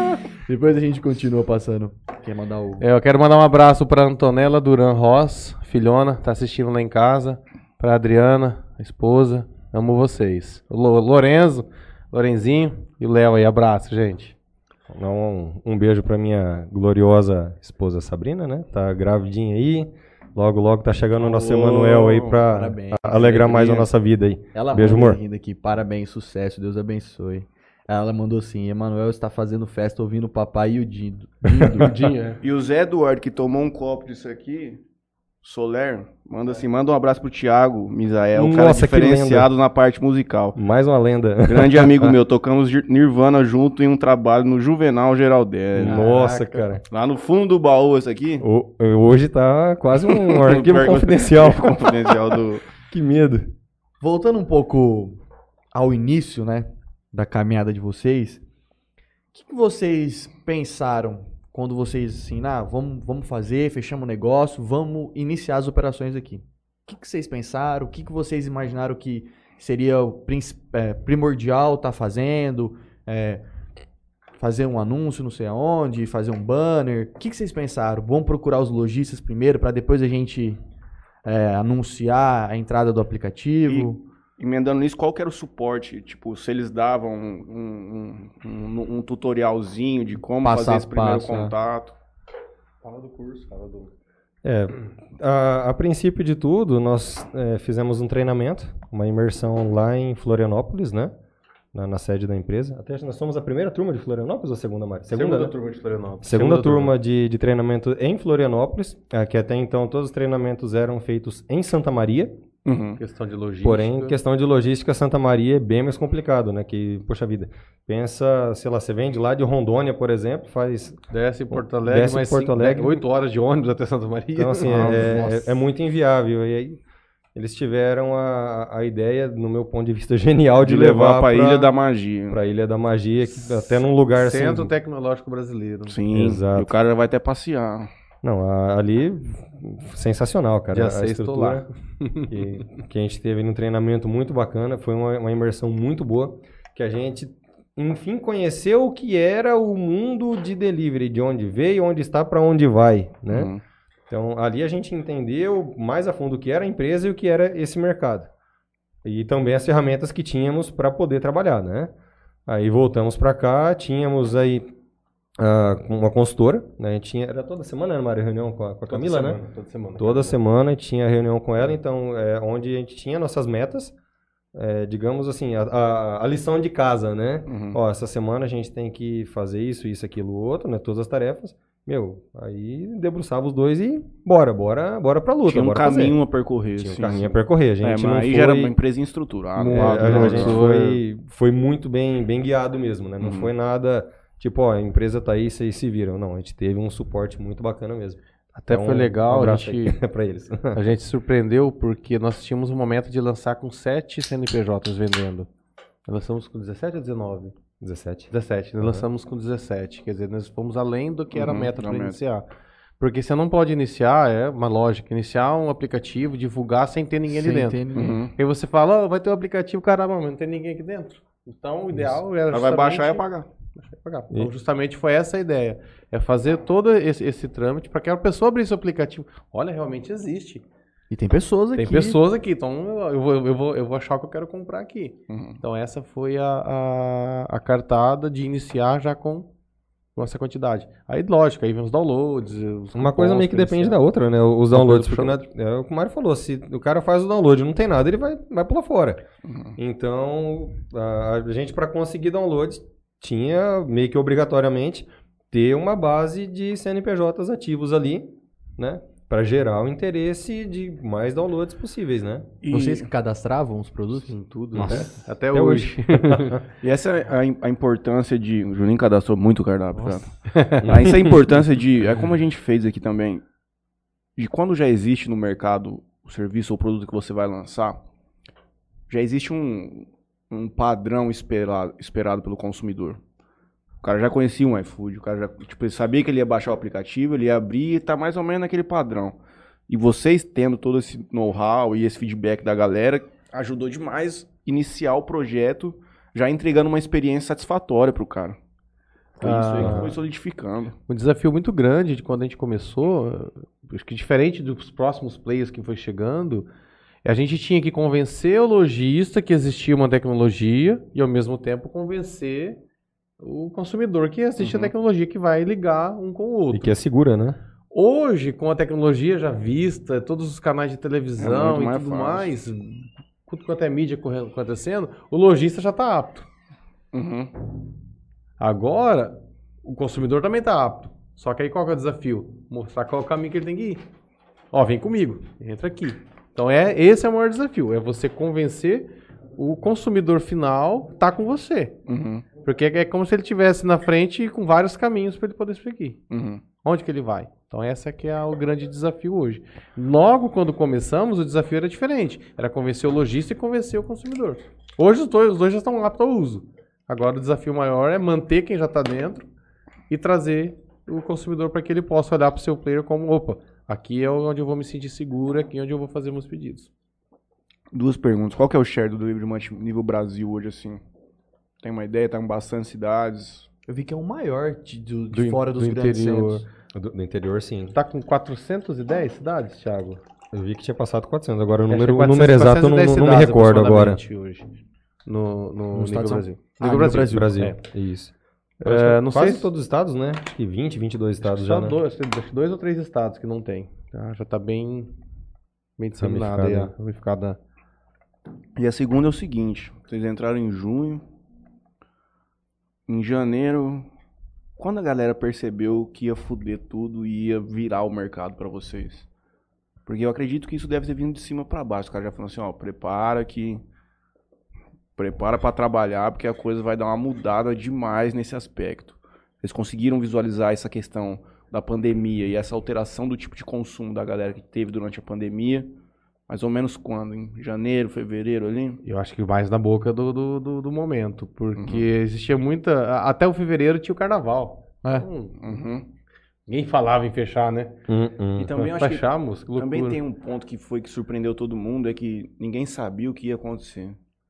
Depois a gente continua passando. Quer mandar o. É, eu quero mandar um abraço pra Antonella Duran Ross, filhona, tá assistindo lá em casa. Pra Adriana, a esposa. Amo vocês. O Lo- Lorenzo, Lorenzinho e o Léo aí. Abraço, gente. Dá Um, um beijo pra minha gloriosa esposa Sabrina, né? Tá gravidinha aí. Logo, logo tá chegando o nosso Ô, Emanuel aí pra parabéns. alegrar mais a nossa vida aí. Ela Beijo, manda amor. rindo aqui, parabéns, sucesso, Deus abençoe. Ela mandou assim, Emanuel está fazendo festa ouvindo o papai e o Dindo. Dindo. Dinho, E o Zé Eduardo, que tomou um copo disso aqui, Soler, manda assim, manda um abraço pro Thiago Misael, o cara Nossa, que lenda. diferenciado na parte musical. Mais uma lenda. Grande amigo meu, tocamos Gir- Nirvana junto em um trabalho no Juvenal Geraldelli. Nossa, cara. Lá no fundo do baú, esse aqui. O- hoje tá quase um arquivo Pergunta- confidencial. Confidencial do. Que medo. Voltando um pouco ao início, né, da caminhada de vocês, o que, que vocês pensaram quando vocês, assim, ah, vamos, vamos fazer, fechamos o negócio, vamos iniciar as operações aqui? O que, que vocês pensaram? O que, que vocês imaginaram que seria o princi- eh, primordial estar fazendo? Eh, fazer um anúncio, não sei aonde, fazer um banner? O que, que vocês pensaram? Vamos procurar os lojistas primeiro para depois a gente eh, anunciar a entrada do aplicativo? emendando nisso, qual que era o suporte? Tipo, se eles davam um, um- um- um tutorialzinho de como Passo a fazer esse primeiro passo, né? contato. Fala do curso, fala do. É, a, a princípio de tudo, nós é, fizemos um treinamento, uma imersão lá em Florianópolis, né? Na, na sede da empresa. Até nós somos a primeira turma de Florianópolis ou a segunda, Mari? né? turma de Florianópolis. Segunda turma de, de treinamento em Florianópolis, é, que até então todos os treinamentos eram feitos em Santa Maria, Uhum. Questão de logística. porém, questão de logística, Santa Maria é bem mais complicado, né? Que, poxa vida, pensa, sei lá, você vende lá de Rondônia, por exemplo, faz Desce em Porto Alegre, Desce em mais Porto cinco, Alegre. 8 horas de ônibus até Santa Maria. Então, assim, Ah, é, nossa. é- é muito inviável. E aí, eles tiveram a, a ideia, no meu ponto de vista genial, de, De levar pra Ilha da Magia. pra Ilha da Magia, que até num lugar assim. Centro Tecnológico Brasileiro. Sim, e Exato. o cara já vai até passear. Não, a- ali, sensacional, cara. Dia a seis, tô estrutura que, que a gente teve ali um treinamento muito bacana, foi uma, uma imersão muito boa, que a gente, enfim, conheceu o que era o mundo de delivery, de onde veio, onde está, pra onde vai, né? Uhum. Então, ali a gente entendeu mais a fundo o que era a empresa e o que era esse mercado. E também as ferramentas que tínhamos para poder trabalhar, né? Aí voltamos para cá, tínhamos aí ah, uma consultora, né? A gente tinha, era toda semana, né, Mário, reunião com a, com a Camila, né? Toda semana. Toda semana tinha reunião com ela, então, é, onde a gente tinha nossas metas, é, digamos assim, a- a, a lição de casa, né? Uhum. Ó, essa semana a gente tem que fazer isso, isso, aquilo, outro, né? Todas as tarefas. Meu, aí debruçava os dois e bora, bora, bora pra luta. Tinha um bora fazer. caminho a percorrer. Tinha um sim, caminho a sim. percorrer. A gente É, não mas aí foi... já era uma empresa estruturada. É, né? Não, a, não, a gente não. foi, foi muito bem, bem guiado mesmo, né? Não Uhum. foi nada tipo, ó, a empresa tá aí, vocês se viram. Não, a gente teve um suporte muito bacana mesmo. Até Então, foi um legal, a abraço gente, aí pra eles. a gente se surpreendeu porque nós tínhamos um momento de lançar com 7 CNPJs vendendo. Nós lançamos com 17 ou 19? 17. 17, nós Aham. lançamos com 17. Quer dizer, nós fomos além do que era a Uhum, meta da para meta. iniciar. Porque você não pode iniciar, é uma lógica, iniciar um aplicativo, divulgar sem ter ninguém Sem ali dentro. ter ninguém. Uhum. Aí você fala, "Ó, vai ter um aplicativo, caramba, mas não tem ninguém aqui dentro. Então o ideal era. Mas vai baixar e justamente- apagar. pagar. Então, justamente foi essa a ideia. É fazer todo esse, esse trâmite para que a pessoa abrisse o aplicativo. Olha, realmente existe. E tem pessoas aqui. Tem pessoas aqui, então eu vou, eu, vou, eu vou achar o que eu quero comprar aqui. Uhum. Então essa foi a, a, a cartada de iniciar já com, com essa quantidade. Aí, lógico, aí vem os downloads. os Uma coisa cupons meio que pra depende iniciar. da outra, né? Os downloads. é. Uma Porque coisa na- é o que o Mário falou, se o cara faz o download e não tem nada, ele vai, vai pular fora. Então, a, a gente, para conseguir downloads, tinha meio que obrigatoriamente ter uma base de CNPJs ativos ali, né? Para gerar o interesse de mais downloads possíveis, né? E, Vocês que cadastravam os produtos? Em tudo, Nossa. né? Até, Até hoje. e essa é a, im- a importância de. O Juninho cadastrou muito o cardápio, cara. Ah, Essa é a importância de. É como a gente fez aqui também. De quando já existe no mercado o serviço ou produto que você vai lançar, já existe um, um padrão esperado, esperado pelo consumidor. O cara já conhecia um iFood, o cara já tipo, ele sabia que ele ia baixar o aplicativo, ele ia abrir e tá mais ou menos naquele padrão. E vocês tendo todo esse know-how e esse feedback da galera, ajudou demais iniciar o projeto já entregando uma experiência satisfatória pro cara. Foi isso aí que Ah. foi solidificando. um desafio muito grande de quando a gente começou, acho que diferente dos próximos players que foi chegando, a gente tinha que convencer o lojista que existia uma tecnologia e ao mesmo tempo convencer o consumidor que existe Uhum. a tecnologia que vai ligar um com o outro. E que é segura, né? Hoje, com a tecnologia já vista, todos os canais de É televisão muito e mais tudo fácil. mais, tudo quanto é mídia correndo- acontecendo, o lojista já está apto. Uhum. Agora, o consumidor também está apto. Só que aí qual que é o desafio? Mostrar qual é o caminho que ele tem que ir. Ó, vem comigo, entra aqui. Então é esse é o maior desafio, é você convencer o consumidor final tá com você, Uhum. porque é como se ele tivesse na frente com vários caminhos para ele poder seguir. Uhum. Onde que ele vai? Então essa que é o grande desafio hoje. Logo quando começamos, o desafio era diferente, era convencer o lojista e convencer o consumidor. Hoje os dois, os dois já estão aptos ao uso. Agora o desafio maior é manter quem já está dentro e trazer o consumidor para que ele possa olhar para o seu player como, opa, aqui é onde eu vou me sentir seguro, aqui é onde eu vou fazer meus pedidos. Duas perguntas. Qual que é o share do livro de mate- nível Brasil hoje, assim? Tem uma ideia? Tá em bastante cidades. Eu vi que é o maior de, do- de Do in- fora dos do grandes interior. centros. Do, do interior, sim. Está Tá com 410 cidades, Thiago? Eu vi que tinha passado 400. Agora o Acho que é número, o 400, número exato eu não, 410 não me cidades recordo agora. aproximadamente Hoje, no, no, No estado nível de São- Brasil. Ah, Nível nível Brasil. Brasil. É. Isso. É, Acho que não quase sei se- todos os estados, né? Acho que 20, 22 estados Só já, né? dois, assim, acho que dois ou três estados que não tem. Tá? Já tá bem, bem disseminada aí, Ramificado. a- ramificada. E a segunda é o seguinte. Vocês entraram em junho. Em janeiro. Quando a galera percebeu que ia fuder tudo e ia virar o mercado pra vocês? Porque eu acredito que isso deve ter vindo de cima pra baixo. Os caras já falaram assim, ó, prepara que... Prepara pra trabalhar, porque a coisa vai dar uma mudada demais nesse aspecto. Vocês conseguiram visualizar essa questão da pandemia e essa alteração do tipo de consumo da galera que teve durante a pandemia? Mais ou menos quando? Em janeiro, fevereiro ali? Eu acho que mais na boca do, do, do- do momento, porque existia muita... a- Até o fevereiro tinha o carnaval. É. Então, Uhum. ninguém falava em fechar, né? Hum, hum. E também eu acho que Fechamos, que loucura. também tem um ponto que foi que surpreendeu todo mundo, é que ninguém sabia o que ia acontecer.